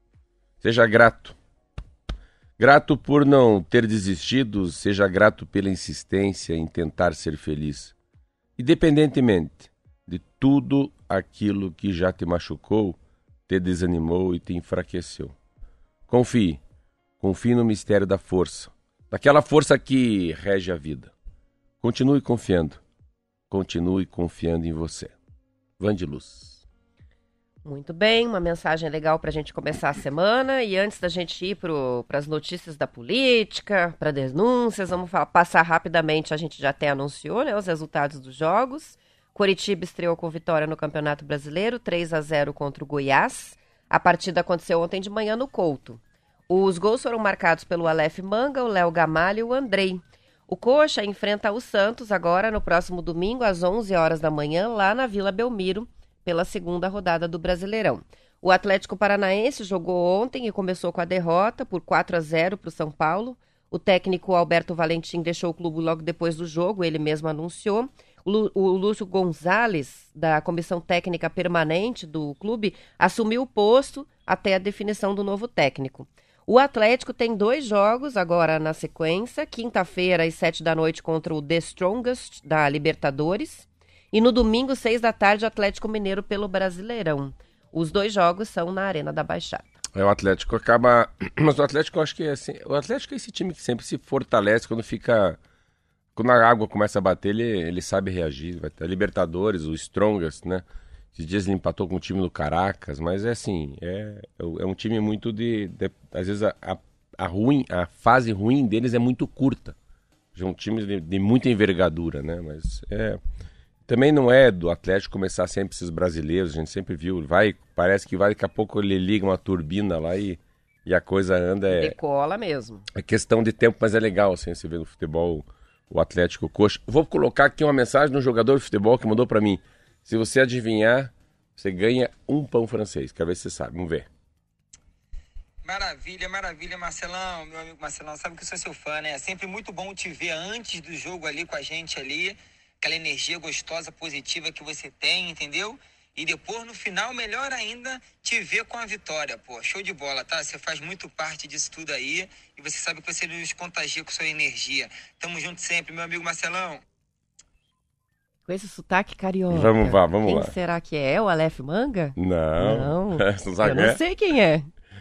Seja grato. Grato por não ter desistido, seja grato pela insistência em tentar ser feliz. Independentemente de tudo aquilo que já te machucou, te desanimou e te enfraqueceu. Confie, confie no mistério da força, daquela força que rege a vida. Continue confiando, continue confiando em você. Van de Luz. Muito bem, uma mensagem legal para a gente começar a semana. E antes da gente ir para as notícias da política, para denúncias, vamos fa- passar rapidamente. A gente já até anunciou né, os resultados dos jogos. Coritiba estreou com vitória no Campeonato Brasileiro, 3 a 0 contra o Goiás. A partida aconteceu ontem de manhã no Couto. Os gols foram marcados pelo Aleph Manga, o Léo Gamalho e o Andrei. O Coxa enfrenta o Santos agora no próximo domingo, às 11 horas da manhã, lá na Vila Belmiro, pela segunda rodada do Brasileirão. O Atlético Paranaense jogou ontem e começou com a derrota por 4 a 0 para o São Paulo. O técnico Alberto Valentim deixou o clube logo depois do jogo, ele mesmo anunciou. O Lúcio Gonzalez, da comissão técnica permanente do clube, assumiu o posto até a definição do novo técnico. O Atlético tem dois jogos agora na sequência, quinta-feira às sete da noite contra o The Strongest da Libertadores e no domingo, seis da tarde, Atlético Mineiro pelo Brasileirão. Os dois jogos são na Arena da Baixada. É, o Atlético acaba. Mas o Atlético, eu acho que é assim. O Atlético é esse time que sempre se fortalece quando fica. Quando a água começa a bater, ele, ele sabe reagir. Vai ter a Libertadores, o Strongest, né? Esses dias ele empatou com o time do Caracas, mas é assim, é, é um time muito de. de- às vezes a, a, a ruim, a fase ruim deles é muito curta. É um time de, de muita envergadura, né? Mas é. também não é do Atlético começar sempre esses brasileiros, a gente sempre viu, vai, parece que vai, daqui a pouco ele liga uma turbina lá e, e a coisa anda. É, Decola mesmo. é questão de tempo, mas é legal, assim, você vê no futebol o Atlético Coxa. Vou colocar aqui uma mensagem de um jogador de futebol que mandou pra mim. Se você adivinhar, você ganha um pão francês. Quero ver se você sabe, vamos ver. Maravilha, maravilha, Marcelão, meu amigo Marcelão, sabe que eu sou seu fã, né? É sempre muito bom te ver antes do jogo ali com a gente ali, aquela energia gostosa, positiva que você tem, entendeu? E depois, no final, melhor ainda, te ver com a vitória, pô. Show de bola, tá? Você faz muito parte disso tudo aí e você sabe que você nos contagia com sua energia. Tamo junto sempre, meu amigo Marcelão. Com esse sotaque carioca. Vamos lá, vamos quem lá. será que é? É o Aleph Manga? Não. Não. Eu não é? sei quem é.